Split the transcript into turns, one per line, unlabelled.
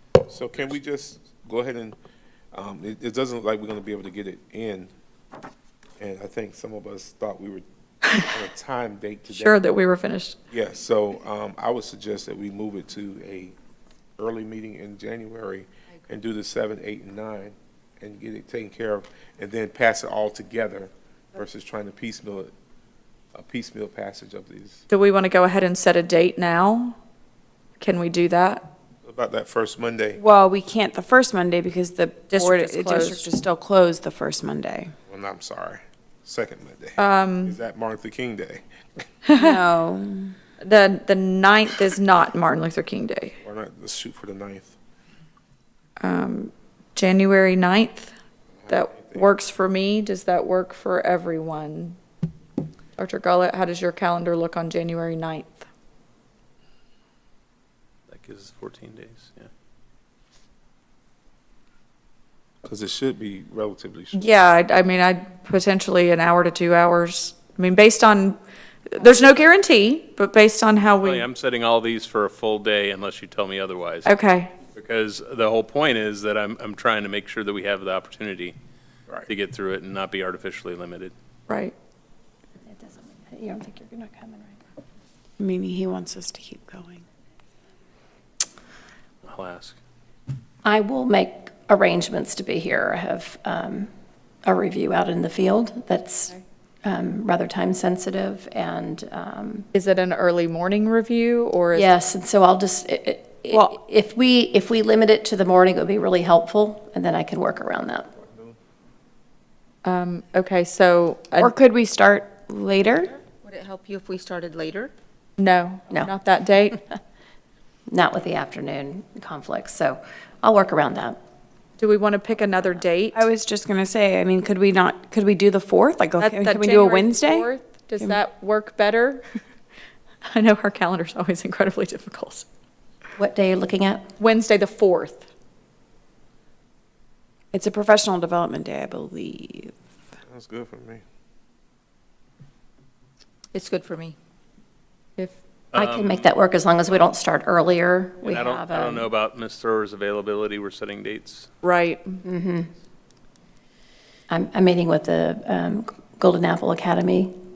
So can we just go ahead and, um, it, it doesn't look like we're gonna be able to get it in. And I think some of us thought we were on a time date today.
sure that we were finished.
Yeah, so, um, I would suggest that we move it to a early meeting in January and do the seven, eight, and nine and get it taken care of and then pass it all together versus trying to piecemeal it, a piecemeal passage of these.
Do we want to go ahead and set a date now? Can we do that?
About that first Monday,
Well, we can't the first Monday because the
District
board,
is
the
closed.
district is still closed the first Monday.
well, no, I'm sorry, second Monday. Um. Is that Martin Luther King Day?
No,
The, the ninth is not Martin Luther King Day.
Why not, let's shoot for the ninth.
Um, January 9th, that works for me. Does that work for everyone? Dr. Gullett, how does your calendar look on January 9th?
that gives us fourteen days, yeah.
Because it should be relatively short.
Yeah, I, I mean, I potentially an hour to two hours. I mean, based on, there's no guarantee, but based on how
Really,
we,
I'm setting all these for a full day unless you tell me otherwise.
okay,
Because the whole point is that I'm, I'm trying to make sure that we have the opportunity
Right.
to get through it and not be artificially limited.
right.
It doesn't, you don't think you're not coming, right?
meaning he wants us to keep going.
I'll ask.
I will make arrangements to be here. I have um, a review out in the field that's um, rather time-sensitive, and um,
Is it an early morning review or is?
yes, and so I'll just, i- i- i-
Well-
if we, if we limit it to the morning, it would be really helpful, and then I can work around that.
um, Okay, so, uh,
Or could we start later?
Would it help you if we started later?
no,
No.
not that date.
Not with the afternoon conflicts, so I'll work around that.
Do we want to pick another date?
I was just gonna say, I mean, could we not, could we do the fourth? Like,
That-
okay,
that
can we do a
January
Wednesday?
4th, Does that work better? I know our calendar's always incredibly difficult.
What day are you looking at?
Wednesday, the 4th.
It's a professional development day, I believe.
That's good for me.
It's good for me.
If,
I can make that work as long as we don't start earlier. We
Um, And I don't,
have,
I don't
um,
know about Ms. Thrower's availability. We're setting dates.
right,
I'm, I'm meeting with the um, Golden Apple Academy